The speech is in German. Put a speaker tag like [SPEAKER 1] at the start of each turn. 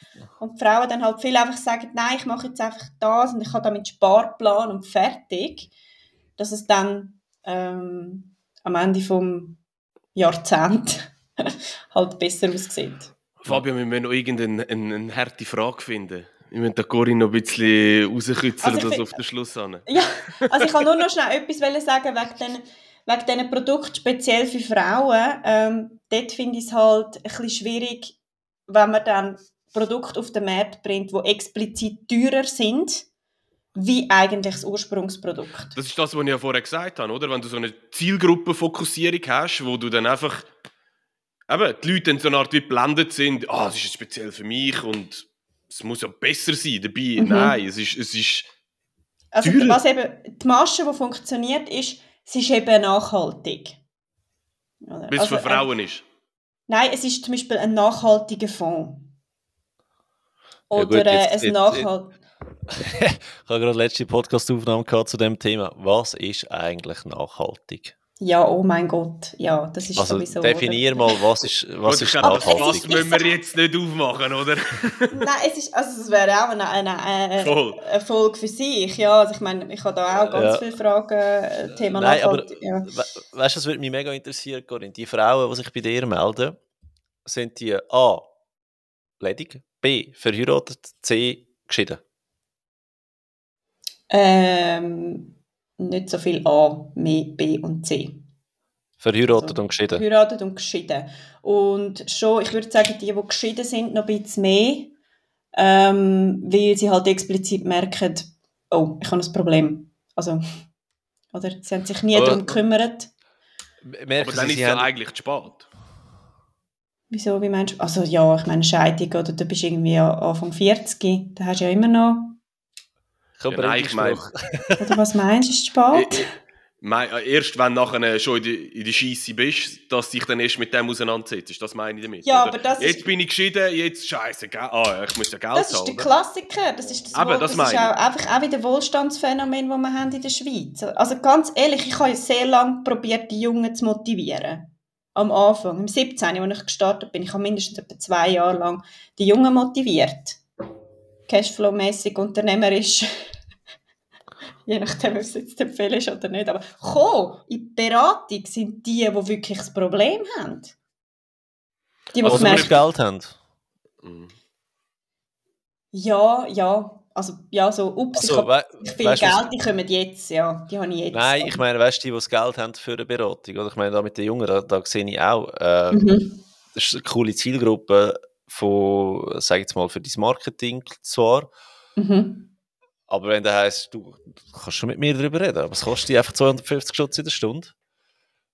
[SPEAKER 1] Und die Frauen dann halt viel einfach sagen, nein, ich mache jetzt einfach das und ich habe damit Sparplan und fertig, dass es dann ähm, am Ende vom Jahrzehnt halt besser aussieht.
[SPEAKER 2] Fabio, wir müssen noch irgendeine eine, eine harte Frage finden. Wir müssen da Corinne noch ein bisschen rauskützen, also das auf den Schluss an.
[SPEAKER 1] Ja, also ich kann nur noch schnell etwas sagen wegen den wegen diesen Produkten speziell für Frauen, ähm, dort finde ich es halt ein bisschen schwierig, wenn man dann Produkte auf den Markt bringt, die explizit teurer sind, wie eigentlich das Ursprungsprodukt.
[SPEAKER 2] Das ist das, was ich ja vorher gesagt habe, oder? Wenn du so eine Zielgruppenfokussierung hast, wo du dann einfach eben, die Leute dann so eine Art wie blendet sind, ah, oh, das ist speziell für mich und es muss ja besser sein dabei. Mhm. Nein, es ist, es ist
[SPEAKER 1] also, was eben, die Masche, die funktioniert, ist, es ist eben nachhaltig.
[SPEAKER 2] Weil es also, für Frauen ist?
[SPEAKER 1] Nein, es ist zum Beispiel ein nachhaltiger Fonds. Oder ja gut, jetzt, ein nachhaltiger...
[SPEAKER 3] ich habe gerade letzte Podcast-Aufnahme zu dem Thema. Was ist eigentlich nachhaltig?
[SPEAKER 1] Ja, oh mein Gott, ja, das ist
[SPEAKER 3] also
[SPEAKER 1] sowieso.
[SPEAKER 3] Definier oder? mal, was ist, was ist nachhaltig?
[SPEAKER 2] Das müssen wir jetzt nicht aufmachen, oder?
[SPEAKER 1] Nein, es ist, also es wäre auch eine, eine, eine, eine, Folge für sich, ja. Also ich meine, ich habe da auch ganz ja. viele Fragen, äh, Thema Nein, nachhaltig. Aber, ja.
[SPEAKER 3] Weißt du, das würde mich mega interessieren, Corinne. Die Frauen, die sich bei dir melden, sind die A. ledig, B. verheiratet, C. geschieden?
[SPEAKER 1] Ähm nicht so viel A, mehr B und C.
[SPEAKER 3] Verheiratet also, und geschieden.
[SPEAKER 1] Verheiratet und geschieden. Und schon, ich würde sagen, die, die geschieden sind, noch ein bisschen mehr, ähm, weil sie halt explizit merken, oh, ich habe ein Problem. Also, oder sie haben sich nie aber, darum gekümmert.
[SPEAKER 2] Aber dann ist es ja eigentlich zu spät.
[SPEAKER 1] Wieso, wie meinst du? Also ja, ich meine Scheidung, oder du bist irgendwie Anfang 40, da hast du ja immer noch
[SPEAKER 2] ja, nein, ich meine...
[SPEAKER 1] Oder was meinst du, ist spät?
[SPEAKER 2] Äh, erst wenn du nachher schon in der, in Scheisse bist, dass dich dann erst mit dem auseinandersetzt. Das meine ich damit.
[SPEAKER 1] Ja, aber das
[SPEAKER 2] jetzt ist... bin ich geschieden, jetzt scheiße, ah, ich muss ja Geld
[SPEAKER 1] Das ist der Klassiker, das ist das, aber,
[SPEAKER 2] das,
[SPEAKER 1] das ist auch, einfach auch wieder ein Wohlstandsphänomen, das wir haben in der Schweiz. Also ganz ehrlich, ich habe sehr lange probiert, die Jungen zu motivieren. Am Anfang, im 17., als ich gestartet bin, ich habe mindestens etwa zwei Jahre lang die Jungen motiviert. Cashflow-mäßig, unternehmerisch je nachdem, ob es jetzt empfehlen ist oder nicht. Aber komm, in die Beratung sind die, die wirklich das Problem haben.
[SPEAKER 3] Die, die also Geld haben. Mhm.
[SPEAKER 1] Ja, ja. Also, ja, so, ups, also, ich habe viel weißt, Geld, die kommen jetzt, ja, die habe ich jetzt.
[SPEAKER 3] Nein, ich meine, weißt du, die, die das Geld haben für eine Beratung, oder? Ich meine, da mit den Jungen, da, da sehe ich auch, äh, mhm. das ist eine coole Zielgruppe von, sag ich jetzt mal, für dein Marketing zwar, mhm. Aber wenn der heisst, du, kannst schon mit mir darüber reden, aber es kostet einfach 250 Stutz in der Stunde.